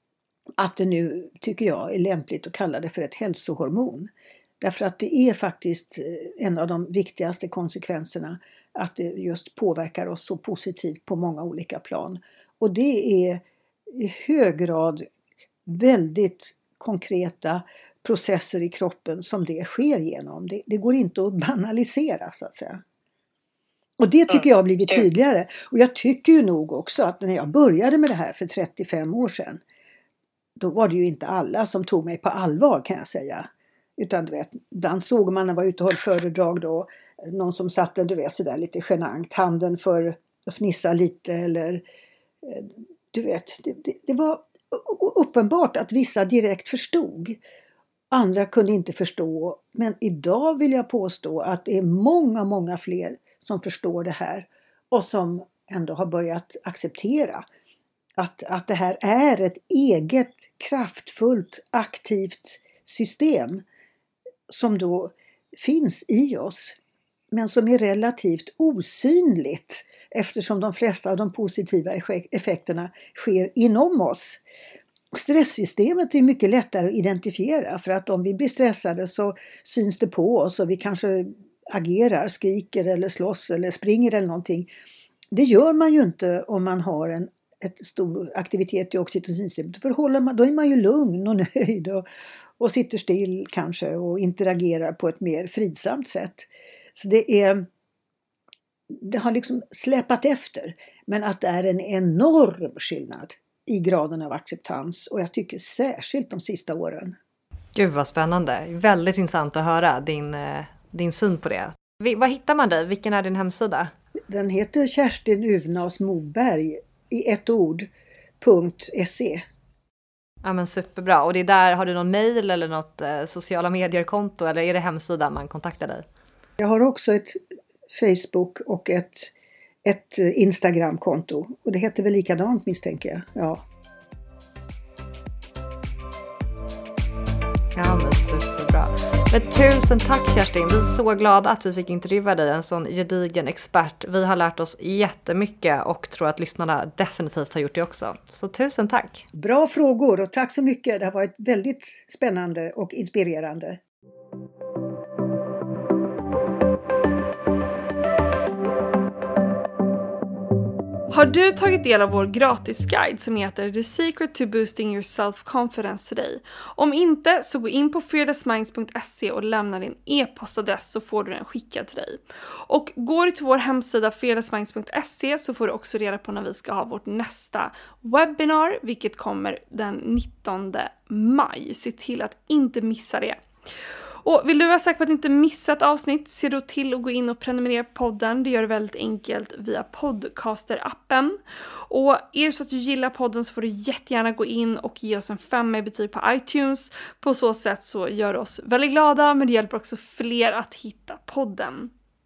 att det nu tycker jag är lämpligt att kalla det för ett hälsohormon. Därför att det är faktiskt eh, en av de viktigaste konsekvenserna att det just påverkar oss så positivt på många olika plan. Och det är i hög grad väldigt konkreta processer i kroppen som det sker genom. Det, det går inte att banalisera så att säga. Och det tycker jag har blivit tydligare. Och jag tycker ju nog också att när jag började med det här för 35 år sedan då var det ju inte alla som tog mig på allvar kan jag säga. Utan du vet, ibland såg man när jag var ute och höll föredrag då någon som satte du vet sådär lite genant handen för att fnissa lite eller eh, du vet, det, det, var uppenbart att vissa direkt förstod. Andra kunde inte förstå. Men idag vill jag påstå att det är många, många fler som förstår det här och som ändå har börjat acceptera att, att det här är ett eget kraftfullt aktivt system som då finns i oss men som är relativt osynligt eftersom de flesta av de positiva effekterna sker inom oss. Stresssystemet är mycket lättare att identifiera för att om vi blir stressade så syns det på oss och vi kanske agerar, skriker eller slåss eller springer eller någonting. Det gör man ju inte om man har en ett stor aktivitet i oxytocinsystemet. För man, då är man ju lugn och nöjd och, och sitter still kanske och interagerar på ett mer fridsamt sätt. Så det är det har liksom släpat efter. Men att det är en enorm skillnad i graden av acceptans och jag tycker särskilt de sista åren. Gud vad spännande! Väldigt intressant att höra din, eh, din syn på det. Var hittar man dig? Vilken är din hemsida? Den heter Kerstin Uvnas Moberg i ett ord, .se. Ja men superbra. Och det är där, har du någon mail eller något eh, sociala medier-konto eller är det hemsidan man kontaktar dig? Jag har också ett Facebook och ett, ett Instagram-konto. Och det heter väl likadant misstänker jag. Ja. Ja men superbra. Men tusen tack Kerstin! Vi är så glada att vi fick intervjua dig, en sån gedigen expert. Vi har lärt oss jättemycket och tror att lyssnarna definitivt har gjort det också. Så tusen tack! Bra frågor och tack så mycket! Det har varit väldigt spännande och inspirerande. Har du tagit del av vår gratisguide som heter The Secret to Boosting Your Self-Confidence today? Om inte så gå in på fearlessminds.se och lämna din e-postadress så får du den skickad till dig. Och går du till vår hemsida fearlessminds.se så får du också reda på när vi ska ha vårt nästa webbinar vilket kommer den 19 maj. Se till att inte missa det. Och vill du vara säker på att inte missa ett avsnitt, se då till att gå in och prenumerera på podden. Det gör du väldigt enkelt via Podcaster-appen. Och är det så att du gillar podden så får du jättegärna gå in och ge oss en femma i betyg på iTunes. På så sätt så gör det oss väldigt glada, men det hjälper också fler att hitta podden.